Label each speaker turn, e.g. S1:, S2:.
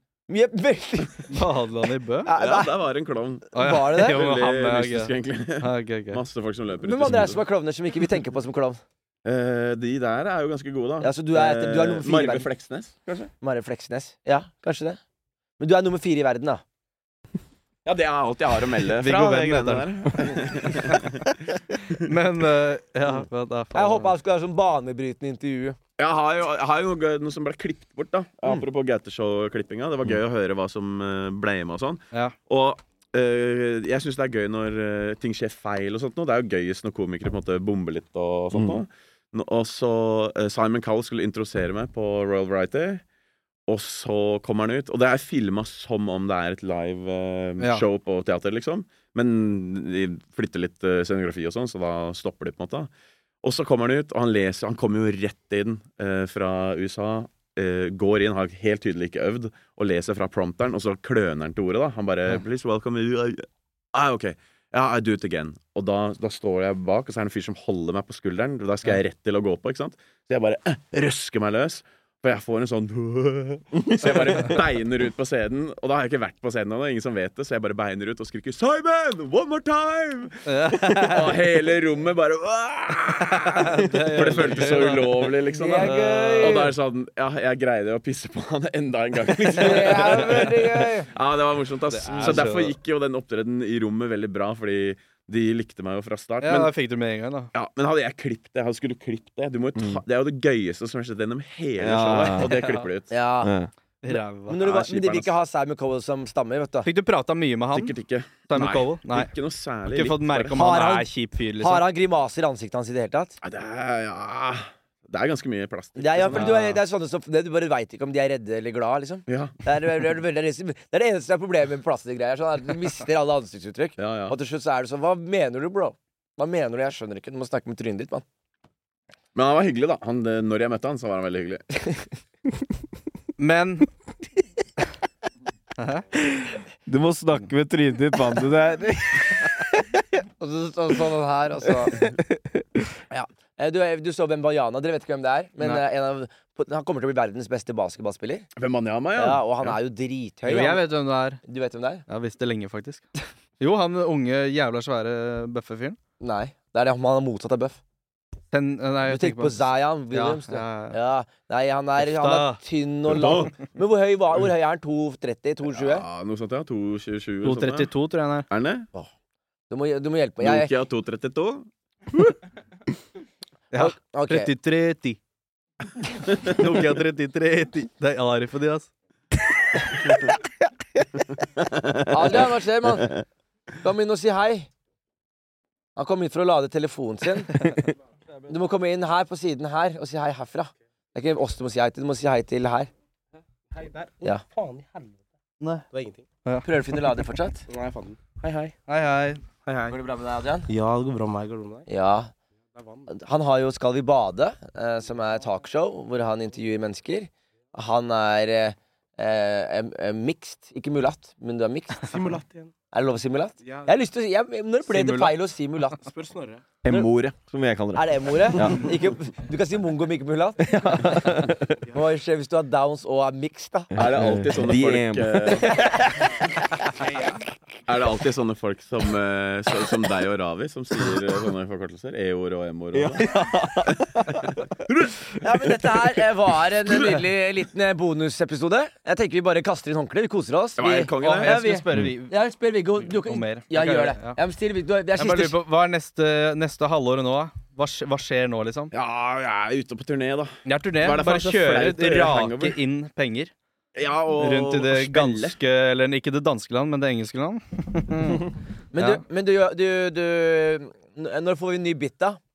S1: Ja, veldig-
S2: Badeland i Bø?
S3: Ja, der var en klovn.
S2: Å, ja. Var det det? Jo, men
S3: Veldig
S2: han er
S3: mystisk,
S2: gøy.
S3: egentlig.
S2: Ja, gøy, gøy.
S3: Masse folk som løper
S1: Hvem andre er det som er klovner som ikke vi tenker på som klovn?
S3: Eh, de der er jo ganske gode, da.
S1: Ja, så du er etter- du er nummer
S3: Eh,
S1: fire i
S3: Marve
S1: verden.
S3: Fleksnes, kanskje?
S1: Mari Fleksnes. Ja, kanskje det. Men du er nummer fire i verden, da.
S3: Ja, det er alt jeg har å melde fra.
S2: Viggo
S3: det
S2: Venn
S3: greiene der.
S2: Men eh, ja, men da
S1: Jeg håpa jeg skulle ha sånn banebrytende intervju.
S3: Jeg har jo, jeg har jo noe, noe som ble klippet bort, da.
S4: Mm.
S3: Apropos Gauteshow-klippinga. Det var gøy å høre hva som eh, ble med og sånn.
S2: Ja.
S3: Og eh, jeg syns det er gøy når eh, ting skjer feil og sånt noe. Det er jo gøyest når komikere på en måte bomber litt og sånt
S4: Mm.
S3: noe. Nå- Og så eh, Simon Cowell skulle introdusere meg på Royal Variety. Og så kommer han ut, og det er filma som om det er et live eh,
S4: Ja.
S3: show på teater, liksom. Men de flytter litt eh, scenografi og sånn, så da stopper de på en måte. Og så kommer han ut, og han leser Han kommer jo rett inn eh, fra USA. eh, går inn, har helt tydelig ikke øvd, og leser fra prompteren, og så kløner han til ordet, da. Han bare
S4: Ja.
S3: 'Please welcome you ah, OK. Ja, I do it again. Og da, da står jeg bak, og så er det en fyr som holder meg på skulderen. og Da skal jeg rett til å gå på, ikke sant? Så jeg bare eh, røsker meg løs. For jeg får en sånn Så jeg bare beiner ut på scenen. Og da har jeg ikke vært på scenen ennå, ingen som vet det, så jeg bare beiner ut og skriker 'Simon! One more time!' og hele rommet bare «Åh!» For det føltes så ulovlig, liksom.
S1: Det
S3: Da.
S1: er gøy.
S3: Og da er det sånn Ja, jeg greide å pisse på han enda en gang, liksom.
S1: Det er veldig gøy.
S3: Ja, det var morsomt, ass.
S2: Det er
S3: Så
S2: så-
S3: derfor gikk jo den opptredenen i rommet veldig bra, fordi de likte meg jo fra start.
S2: Ja,
S3: men,
S2: da fikk du med en gang, da.
S3: ja, men hadde jeg klippet det, hadde skulle klippet det du må jo
S2: Mm.
S3: ta, Det er jo det gøyeste som har skjedd gjennom hele
S4: Ja.
S3: showet, og det klipper de ut.
S1: Ja.
S2: Ræva.
S1: Men, når du,
S3: Ja,
S1: var- men de vil
S3: kjiperen,
S1: ikke ha Simon Cowell som stammer, vet du.
S2: Fikk du prata mye med han?
S3: Sikkert ikke.
S2: Simon
S3: Nei,
S2: Cowell? Nei.
S3: ikke noe særlig
S2: Ikke fått
S3: likt,
S2: merke om
S3: bare.
S2: han,
S3: Har han-
S2: er kjip fyr, liksom.
S1: Har han grimaser i ansiktet hans i det hele tatt?
S3: Nei, det er, ja, det er ganske mye plastikk.
S1: Det er, ja,
S3: liksom.
S1: for du, er, det er sånne som det, Du bare veit ikke om de er redde eller glad, liksom.
S3: Ja.
S1: Det, er, det, er, veldig- det er det eneste som er problemet med plastikkgreier. Sånn, at du mister alle ansiktsuttrykk. Og til slutt så er det sånn Hva mener du, bro? Hva mener du? Jeg skjønner ikke. Du må snakke med trynet ditt, mann.
S3: Men han var hyggelig, da. Han, eh, når jeg møtte han, så var han veldig hyggelig.
S2: Men
S4: Du må snakke med trynet ditt, mann. Du der.
S1: Og så står det sånn her, og så Ja. Eh, Du, du så Bembanyama. Dere vet ikke hvem det er. Men
S2: Nei.
S1: eh, en av, han kommer til å bli verdens beste basketballspiller.
S3: Bembanyama,
S1: ja. Og han er jo drithøy.
S2: Jo,
S1: han.
S2: jeg vet hvem det er.
S1: Du vet hvem det er?
S2: Jeg har visst det lenge, faktisk. Jo, han unge, jævla svære bøffefyren.
S1: Nei. Det er det om han er motsatt av Bøff.
S2: Den, eh, nei,
S1: Du
S2: jeg
S1: tenker på Zion Williams? du?
S2: Ja, ja, ja.
S1: Ja. Nei, han er, han er
S2: Hofta.
S1: tynn og lang. Men hvor høy, var, hvor høy er han? 2,30? 2,20?
S3: Ja, noe sånt, ja. 2,27.
S2: 2,32 tror jeg han er.
S3: Er den det?
S1: Du, må- du må hjelpe meg. Jeg,
S3: Nokia 232.
S2: Ja.
S1: Ok.
S2: 3310. Nokia 3310. Det er Arif og de, altså.
S1: Adrian, hva skjer, mann? Kom inn og si hei. Han kom inn for å lade telefonen sin. Du må komme inn her på siden her og si hei herfra. Det er ikke oss du må si hei til, du må si hei til her.
S5: Hei, der. Å,
S1: Ja.
S5: faen i helvete.
S2: Nei.
S5: Det var ingenting.
S1: Prøver du å finne lader fortsatt?
S5: Nei, jeg fant den.
S1: Hei, hei.
S2: Hei, hei. Hei, hei.
S1: Går det bra med deg, Adrian?
S5: Ja, det går bra med meg. Går det bra med deg?
S1: Ja. Han har jo Skal vi bade, eh, som er talkshow hvor han intervjuer mennesker. Han er eh, eh, eh, mixed. Ikke mulatt, men du er mixed.
S5: Simulat igjen.
S1: Er det lov å si mulatt?
S5: Ja.
S1: Jeg har lyst til å si jeg, Når ble det
S5: Simulat.
S1: feil å si mulatt?
S5: Spør Snorre.
S4: M-ordet, som jeg kaller det.
S1: Er det M-ordet?
S4: Ja.
S1: Ikke- Du kan si mongo, men ikke mulatt. Hva skjer hvis du har downs og er mixed, da?
S3: Er det alltid sånne
S4: DM.
S3: folk eh, Er det alltid sånne folk som, eh, så- som deg og Ravi, som sier eh, sånne forkortelser? E-ord og M-ord? og-
S1: Ja, men dette her eh, var en nydelig liten eh, bonusepisode. Jeg tenker vi bare kaster inn håndkleet. Vi koser oss.
S2: Det var helt konge, det.
S1: Å,
S2: Jeg skulle
S1: vi-
S2: spørre vi-
S1: Ja, spør Viggo. Du
S2: Om mer.
S1: Ja,
S2: Jeg kan
S1: gjør det.
S2: gjøre det,
S1: Ja.
S2: ja.
S1: men still, Viggo, det er
S2: Jeg bare lurer
S1: siste
S2: på, Hva er neste, neste halvåret nå? da? Hva, sk- hva skjer nå, liksom?
S3: Ja, jeg er ute på turné, da.
S2: Ja, turné.
S3: Hva er det for
S2: Bare
S3: noe så
S2: kjøre
S3: flaut å gjøre hangover?
S2: rake inn penger.
S3: Ja, og-
S2: Rundt i det
S3: og spille.
S2: ganske Eller ikke det danske land, men det engelske land.
S1: Men
S2: Ja.
S1: du, men du, du, du n- Når får vi en ny bit, da?